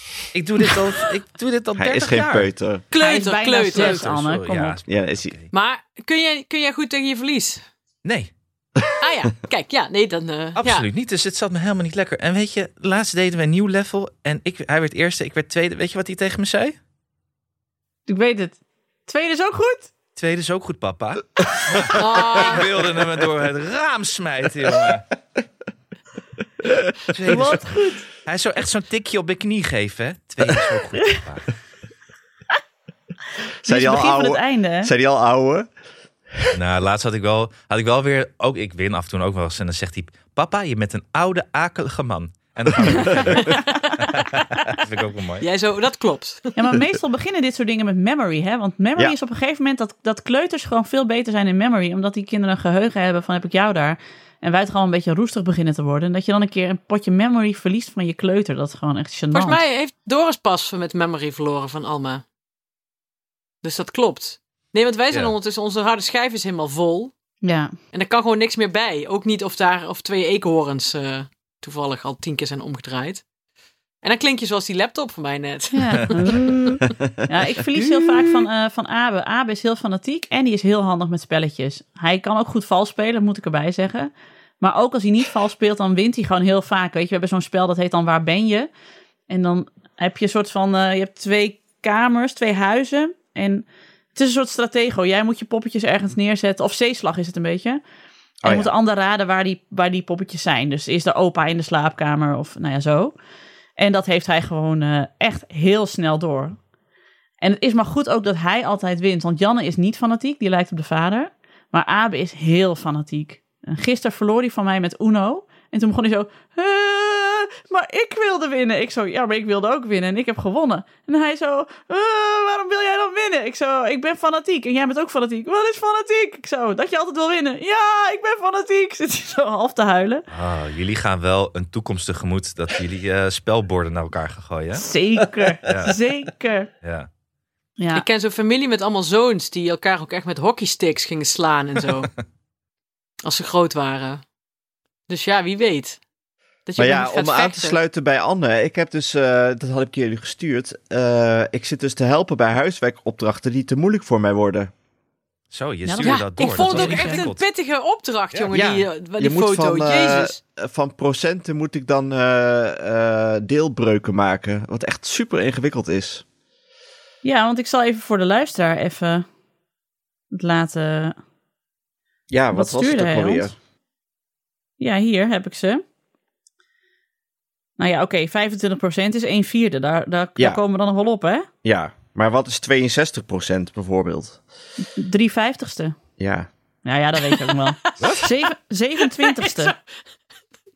Ik doe dit al, ik doe dit al 30 Hij is geen jaar. peuter. Hij is Kleuter, kleuter. zes, Anne. Kom ja. op. Ja, is hij. Maar kun jij, kun jij goed tegen je verlies? Nee, Ah ja, kijk, ja, nee, dan... eh, absoluut niet. Dus het zat me helemaal niet lekker. En weet je, laatst deden we een nieuw level. En ik, hij werd eerste, ik werd tweede. Weet je wat hij tegen me zei? Ik weet het. Tweede is ook goed. Tweede is ook goed, papa. Oh, Ik wilde hem door het raam smijten, jongen. Ook goed. Hij zou echt zo'n tikje op de knie geven, hè? Tweede is ook goed. Zijn die al begin van het oude? einde, hè? Zijn die al oude? Nou, laatst had ik wel, had ik wel weer, ook ik win af en toe ook wel eens. En dan zegt hij, papa, je bent een oude, akelige man. En dan gaan we weer verder. dat vind ik ook wel mooi. jij zo, dat klopt. Ja, maar meestal beginnen dit soort dingen met memory, hè? Want memory Ja. is op een gegeven moment dat, dat kleuters gewoon veel beter zijn in memory. Omdat die kinderen een geheugen hebben van heb ik jou daar. En wij het gewoon een beetje roestig beginnen te worden. En dat je dan een keer een potje memory verliest van je kleuter. Dat is gewoon echt gênant. Volgens mij heeft Doris pas met memory verloren van Alma. Dus dat klopt. Nee, want wij zijn Ja. ondertussen, onze harde schijf is helemaal vol. Ja. En er kan gewoon niks meer bij. Ook niet of daar of twee eekhoorns eh, toevallig al tien keer zijn omgedraaid. En dan klink je zoals die laptop van mij net. Ja. ja, ik verlies heel vaak van, eh, van Abe. Abe is heel fanatiek en die is heel handig met spelletjes. Hij kan ook goed vals spelen, moet ik erbij zeggen. Maar ook als hij niet vals speelt, dan wint hij gewoon heel vaak. Weet je, we hebben zo'n spel dat heet dan Waar ben je? En dan heb je een soort van, eh, je hebt twee kamers, twee huizen. En het is een soort stratego. Jij moet je poppetjes ergens neerzetten. Of zeeslag is het een beetje. En ja. je moet de ander raden waar die, waar die poppetjes zijn. Dus is de opa in de slaapkamer of nou ja, zo. En dat heeft hij gewoon eh, echt heel snel door. En het is maar goed ook dat hij altijd wint. Want Janne is niet fanatiek, die lijkt op de vader. Maar Abe is heel fanatiek. En gisteren verloor hij van mij met Uno. En toen begon hij zo... "Eh, maar ik wilde winnen. Ik zo, ja, maar ik wilde ook winnen. En ik heb gewonnen. En hij zo, "Eh, waarom wil jij dan winnen? Ik zo, ik ben fanatiek. En jij bent ook fanatiek. Wat is fanatiek? Ik zo, dat je altijd wil winnen. Ja, ik ben fanatiek. Zit hij zo half te huilen. Ah, jullie gaan wel een toekomst tegemoet dat jullie eh, spelborden naar elkaar gaan gooien. hè? Zeker, Ja. zeker. Ja. Ja. Ik ken zo'n familie met allemaal zoons die elkaar ook echt met hockeysticks gingen slaan en zo. Als ze groot waren. Dus ja, wie weet. Dat je Maar ja, om aan te sluiten bij Anne. Ik heb dus, eh, dat had ik jullie gestuurd. eh, ik zit dus te helpen bij huiswerkopdrachten die te moeilijk voor mij worden. Zo, je Ja, stuurde Ja, dat door. ik vond het ook echt een pittige opdracht, Ja. jongen, Ja. die, eh, die Je moet foto. van, Jezus. Van procenten moet ik dan eh, eh, deelbreuken maken. Wat echt super ingewikkeld is. Ja, want ik zal even voor de luisteraar even het laten. Ja, Wat wat, was het stuurde ook alweer? Ja, hier heb ik ze. Nou ja, oké, 25% is 1 vierde. Daar, daar, Ja. daar komen we dan nog wel op, hè? Ja, maar wat is 62% bijvoorbeeld? 3 vijftigste. Ja. Nou ja, dat weet ik ook nog wel. Zeven- 27ste.